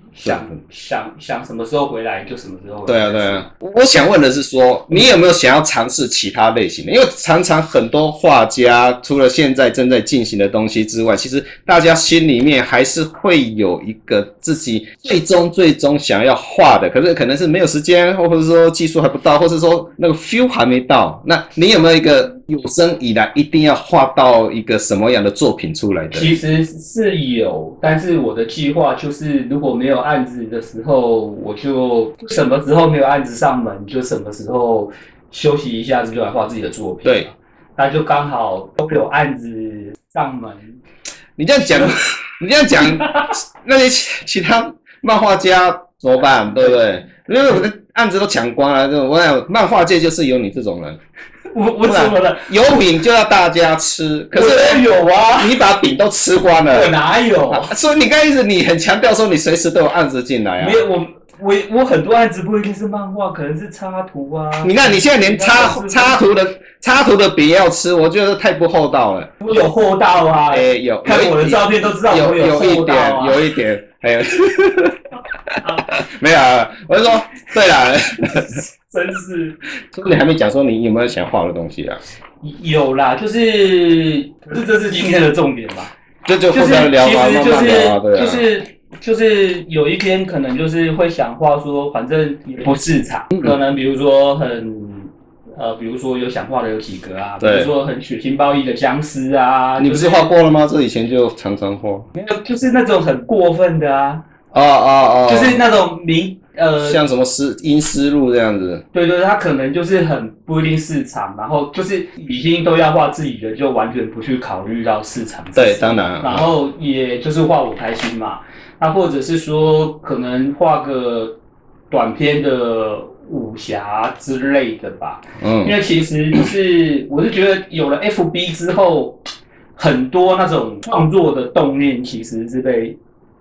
想对想想什么时候回来就什么时候回对来。啊，对啊。我想问的是说，你有没有想要尝试其他类型的？因为常常很多画家，除了现在正在进行的东西之外，其实大家心里面还是会有一个自己最终最终想要画的，可是可能是没有时间，或者说技术还不到，或是说那个 feel 还没到。那你有没有一个有生以来一定要画到一个什么样的作品出来的？其实是有，但是我的计划就是，如果没有案子的时候，我就什么时候没有案子上门，就什么时候休息一下子，就来画自己的作品。啊对，那就刚好都有案子上门。你这样 讲，你这样讲，那些其其他漫画家怎么办？对不对？因为我的案子都抢光了，这种我想漫画界就是有你这种人，我不我然怎么了？有饼就要大家吃，可我是有啊，你把饼都吃光我了，哪有？所以你刚开始你很强调说你随时都有案子进来啊没。有我我我很多案子不一定是漫画，可能是插图啊。你看你现在连插插图的插图的饼也要吃，我觉得太不厚道了。我有厚道啊，哎、有看我的照片都知道有我有一厚道点，啊。有一点，还有， 没有啊，我是说，对 啦，真是。是不是你还没讲说你有没有想画的东西啊？有啦，就是可是这是今天的重点吧？这就就后是面聊其吧，实就慢慢聊啊，是对啊。就是就是有一天可能就是会想话说，反正也不市场，嗯可能比如说很。呃，比如说有想画的有几个啊，比对如说很血腥暴力的僵尸啊，你不是就画过了吗？这以前就常常画。没有，就是那种很过分的啊，哦哦哦，就是那种明呃，像什么思阴思路这样子。对对，他可能就是很不一定市场，然后就是已经都要画自己的，就完全不去考虑到市场是对，什么当然然啊。后也就是画我开心嘛，那或者是说可能画个短篇的武侠之类的吧，因嗯，为其实是我是觉得有了 FB 之后，很多那种创作的动念其实是被